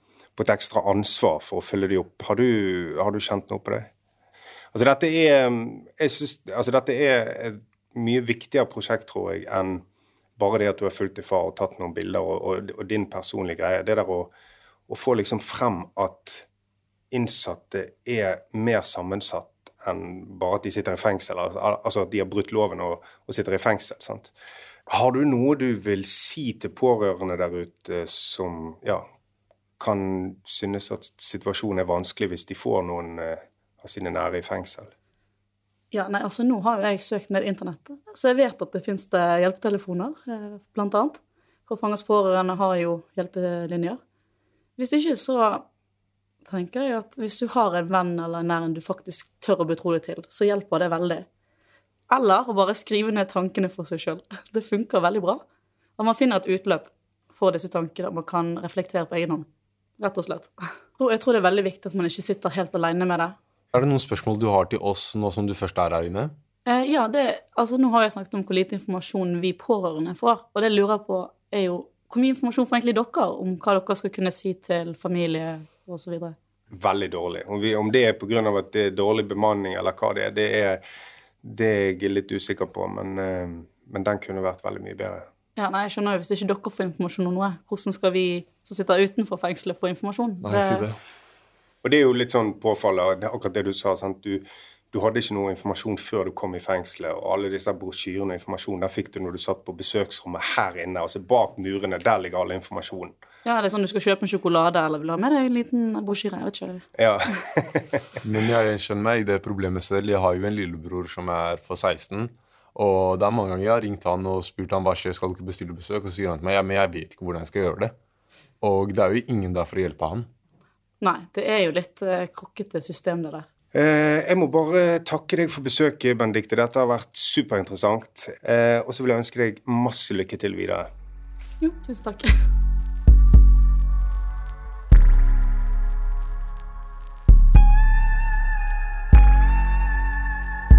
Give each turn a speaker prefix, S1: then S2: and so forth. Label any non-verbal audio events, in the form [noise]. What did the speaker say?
S1: på, et ekstra ansvar for å følge de opp. Har du, har du kjent noe på det? Altså dette er, jeg synes, altså dette er et mye viktigere prosjekt, tror jeg, enn bare det at du har fulgt din far og tatt noen bilder og, og, og din personlige greie. Det der å, å, få liksom frem at innsatte er mer sammensatt enn bare at de sitter i fengsel. Altså at de har brutt loven og, og sitter i fengsel. sant? Har du noe du vil si til pårørende der ute som ja, kan synes at situasjonen er vanskelig hvis de får noen eh, av sine nære i fengsel?
S2: Ja, nei, altså Nå har jo jeg søkt ned internettet, så jeg vet at det finnes det hjelpetelefoner, eh, blant annet. For fangers pårørende har jo hjelpelinjer. Hvis ikke så tenker jeg at hvis du har en venn eller en nær en du faktisk tør å betro deg til, så hjelper det veldig. Eller å bare skrive ned tankene for seg sjøl. [laughs] Det funker veldig bra. Og man finner et utløp for disse tankene, og man kan reflektere på egen hånd. Rett og slett. Jeg tror det er veldig viktig at man ikke sitter helt alene med det.
S3: Er det noen spørsmål du har til oss nå som du først er her inne?
S2: Eh, ja, det, altså nå har jeg snakket om hvor lite informasjon vi pårørende får. Og det jeg lurer på, er jo hvor mye informasjon får egentlig dere om hva dere skal kunne si til familie osv.?
S1: Veldig dårlig. Om, vi, om det er pga. at det er dårlig bemanning eller hva det er, det er det jeg er litt usikker på, men, eh, men den kunne vært veldig mye bedre.
S2: Ja, nei, jeg skjønner jo Hvis ikke dere får informasjon om noe, hvordan skal vi som sitter utenfor fengselet, få informasjon?
S3: Nei, si det.
S1: Og det er jo litt sånn påfallende, akkurat det du sa. sant? Du, du hadde ikke noe informasjon før du kom i fengselet. Og alle disse brosjyrene og informasjonen den fikk du når du satt på besøksrommet her inne. altså Bak murene, der ligger all informasjonen.
S2: Ja, det er sånn du skal kjøpe en sjokolade eller vil ha med deg en liten brosjyre. Jeg vet ikke.
S1: Ja. [laughs]
S3: Men jeg skjønner meg i det problemet selv. Jeg har jo en lillebror som er på 16. Og det er mange ganger jeg har ringt han og spurt han hva skjer, skal du ikke bestille besøk? Og så sier han til meg ja, men jeg vet ikke hvordan jeg skal gjøre det. Og det er jo ingen der for å hjelpe han.
S2: Nei, det er jo litt eh, krukkete system, det der.
S1: Eh, jeg må bare takke deg for besøket, Benedicte. Dette har vært superinteressant. Eh, og så vil jeg ønske deg masse lykke til videre.
S2: Jo, tusen takk. [laughs]